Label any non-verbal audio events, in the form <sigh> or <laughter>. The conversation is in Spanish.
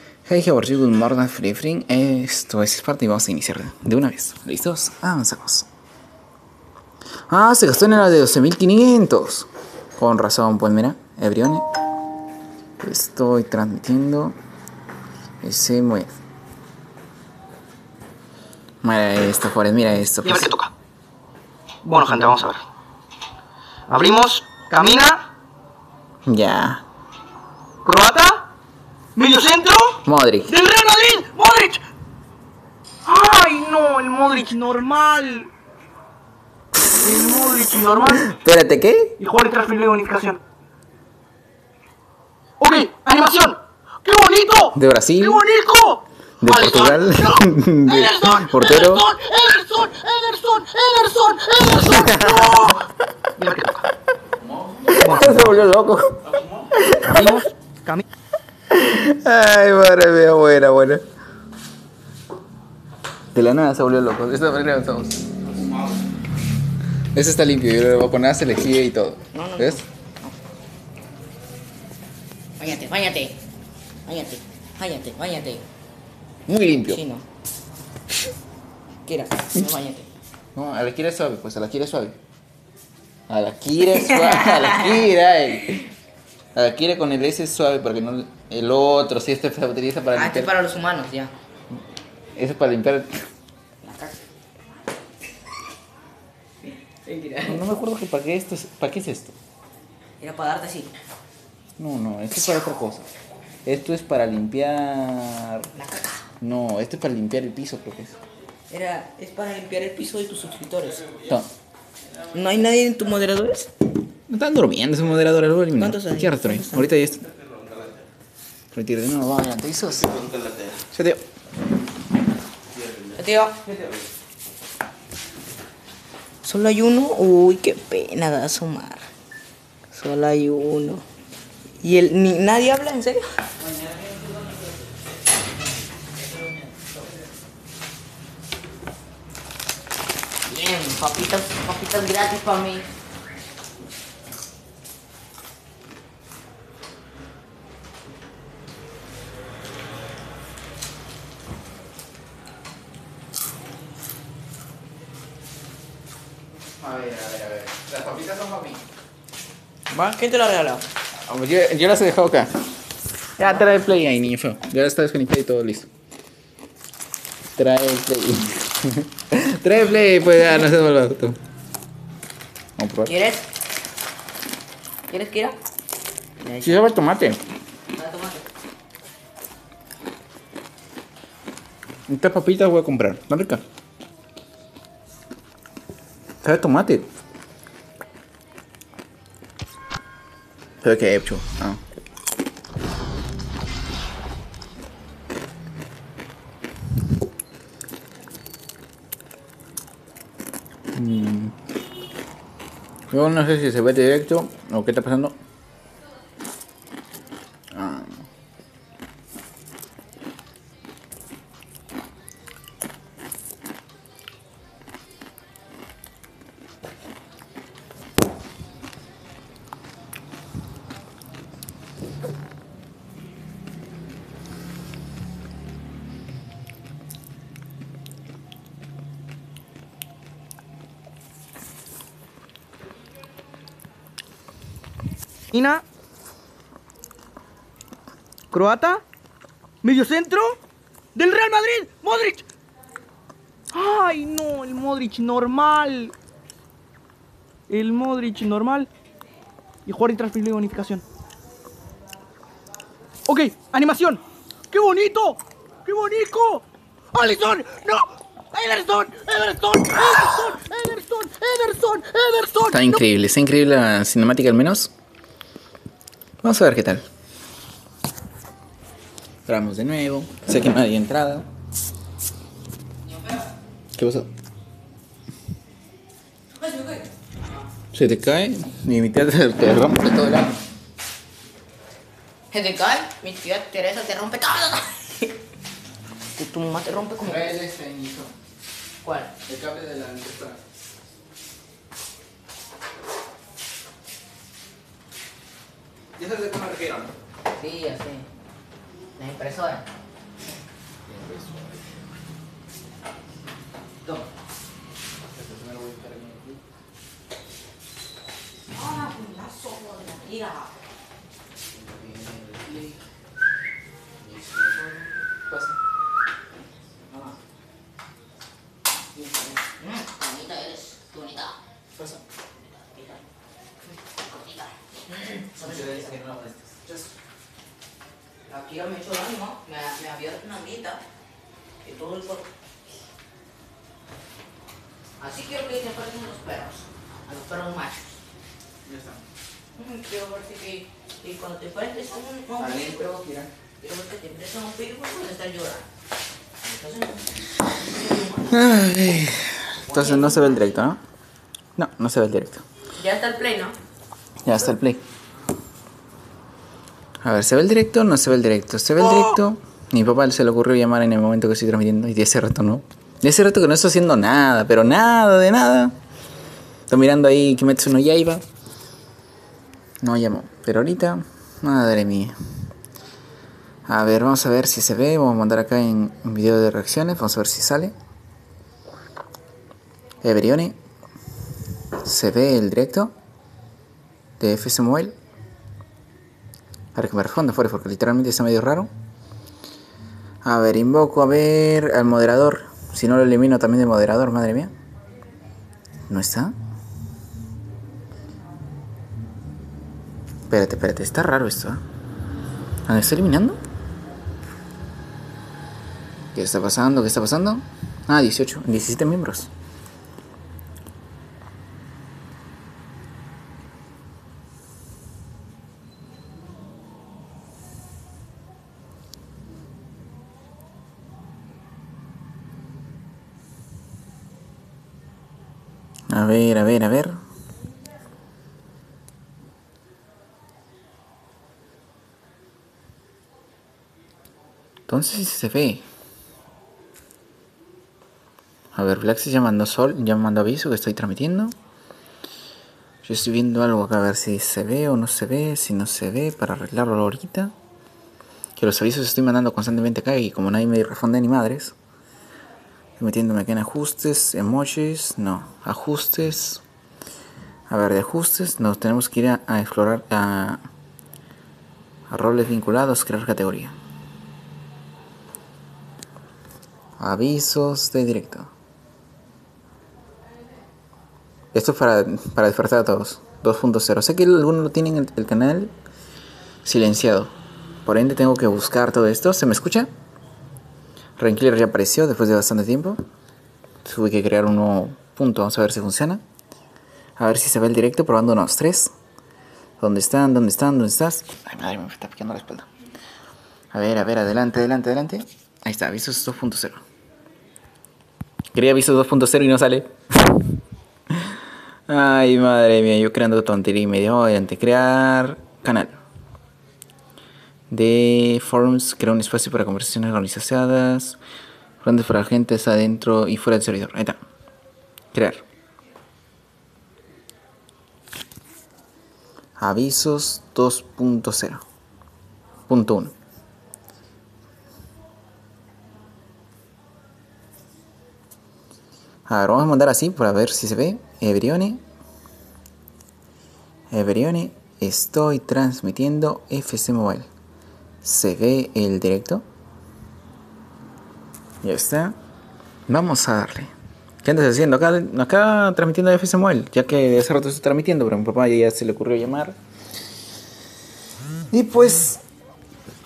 Hey, how are you? Good morning, free free. Esto es Esparta y vamos a iniciar de una vez. ¿Listos? Avanzamos. Ah, se gastó en la de 12.500. Con razón, pues mira, Ebrione. Estoy transmitiendo. Ese mueve. Mira esto, Juárez, mira esto. Y a ver pues. qué toca. Bueno, gente, vamos a ver. Abrimos, camina, Ya. croata, medio centro, Modric. del Real Madrid, Modric. ¡Ay, no! El Modric normal. El Modric normal. Espérate, ¿qué? Y jugar transferir de bonificación. Ok, animación. ¡Qué bonito! De Brasil. ¡Qué bonito! De Portugal. no. <laughs> De Ederson, portero. Ederson, Ederson, Ederson, Ederson, Ederson. <laughs> ¡No! Toca. <laughs> Se volvió loco. Ay, madre mía, buena, buena. De la nada se volvió loco. De esta manera estamos. Ese está limpio, yo le voy a poner a lejía y todo. ¿Ves? Váyate, váyate. Váyate, váyate, váyate. Muy limpio. Sí, no. Quiera, no váyate. No, a la quiere suave, pues a la quiere suave. A la quiere suave, a la quiere. A la quiere con el S suave porque no el otro, si este se utiliza para Ah, este es para los humanos, ya. Eso es para limpiar. La caca. No, no me acuerdo que para qué esto es, para qué es esto. Era para darte así. No, no, esto es para otra cosa. Esto es para limpiar. La caca. No, esto es para limpiar el piso, creo que es. Era, es para limpiar el piso de tus suscriptores. No. ¿No hay nadie en tus moderadores? No están durmiendo esos moderadores, lo eliminé. ¿Cuántos hay? Ahorita ya está. Retiro de nuevo, adelante. ¿Eso? Sí, tío. Tío. Solo hay uno. Uy, qué pena da sumar. Solo hay uno. ¿Y el, ni, nadie habla en serio? Bien, papitas, papitas gratis para mí. A ver, a ver, a ver. Las papitas son para mí. ¿Va? ¿Quién te lo ha regalado? Yo, yo las he dejado acá. Ya, trae play ahí, niño feo. Ya está desconectado y todo listo. Trae play. <laughs> trae play, pues ya, no se vuelva tú. Vamos a probar. ¿Quieres? ¿Quieres? Ya, Si sabe el tomate. ya, tomate. Estas papitas voy a comprar. ¿Están ricas? Sabe tomate. Sabe que he hecho. Ah. Yo no sé si se ve directo o qué está pasando. Croata. Medio centro. Del Real Madrid. Modric. Ay, no, el Modric normal. El Modric normal. Y jugar intransferible de bonificación. Ok, animación. ¡Qué bonito! ¡Qué bonito! ¡Alisson! ¡No! ¡Ederson! ¡Ederson! ¡Ederson! ¡Ederson! ¡Ederson! ¡Ederson! Está increíble, está increíble la cinemática al menos. Vamos a ver qué tal. Entramos de nuevo. Sé que no hay entrada. ¿Qué pasó? Se te cae y mi tía te, te rompe todo el año. Se te cae, mi tía Teresa te rompe todo. Que tu mamá te rompe como. Trae el este, hijo. ¿Cuál? El cable de la impresora. ¿Ya sabes de qué me refiero, no? Sí, ya sé. La impresora. Toma. Ah, puñazo, mira. Pasa. Mamá. Mm, bonita eres, qué bonita. Pasa. Bonita. Bonita. que no la molestes. Just. La tía me echó daño, ¿no? me, me había dado una grita y todo el cuerpo. Así quiero que se parecen a los perros, a los perros machos. Ya está. Mm, Quiero ver si que, que cuando te pareces a un, a un Adentro, pitbull, mira. quiero ver que te pareces a un pitbull cuando estás llorando. Entonces, Entonces no se ve el directo, ¿no? No, no se ve el directo. ya está el play, ¿no? Ya está el play. A ver, ¿se ve el directo no se ve el directo? ¿Se ve el directo? Mi papá se le ocurrió llamar en el momento que estoy transmitiendo y de ese rato no. De ese rato que no estoy haciendo nada, pero nada de nada. Estoy mirando ahí Kimetsu no Yaiba. No llamó. Pero ahorita, madre mía. A ver, vamos a ver si se ve. Vamos a mandar acá en un video de reacciones. Vamos a ver si sale. Eberione. ¿Se ve el directo? De FC Mobile. A ver que me responda, fuera, porque literalmente está medio raro. A ver, invoco a ver al moderador. Si no lo elimino también de moderador, madre mía. ¿No está? Espérate, espérate, está raro esto. ¿eh? ¿Ah, ¿Me está eliminando? ¿Qué está pasando? ¿Qué está pasando? Ah, 18, 17 miembros. A ver, a ver, a ver. Entonces sí se ve. A ver, Blaxis ya mandó sol, ya mandó aviso que estoy transmitiendo. Yo estoy viendo algo acá a ver si se ve o no se ve, si no se ve, para arreglarlo ahorita. Que los avisos estoy mandando constantemente acá y como nadie me responde ni madres. Estoy metiéndome acá en ajustes, emojis, no, ajustes. A ver, de ajustes nos tenemos que ir a, a explorar a, a roles vinculados, crear categoría. Avisos de directo. Esto es para, para despertar a todos. 2.0. Sé que algunos lo tienen el, el canal silenciado. Por ende tengo que buscar todo esto. ¿Se me escucha? Rainclear ya apareció después de bastante tiempo. Tuve que crear un nuevo punto. Vamos a ver si funciona. A ver si se ve el directo probando unos tres. ¿Dónde están? ¿Dónde están? ¿Dónde estás? Ay, madre, me está picando la espalda. A ver, a ver, adelante, adelante, adelante. Ahí está, avisos 2.0. Quería avisos 2.0 y no sale. Ay, madre mía, yo creando tontería y medio. Adelante, crear canal. De forums, crear un espacio para conversaciones organizadas. Grandes para agentes adentro y fuera del servidor. Ahí está. Crear. Avisos 2.0. Punto 1. A ver, vamos a mandar así para ver si se ve. Ebrione. Ebrione. Estoy transmitiendo FC Mobile. ¿Se ve el directo? Ya está. Vamos a darle. ¿Qué andas haciendo? Acá, acá transmitiendo FC Mobile. Ya que hace rato estoy transmitiendo, pero a mi papá ya se le ocurrió llamar. Y pues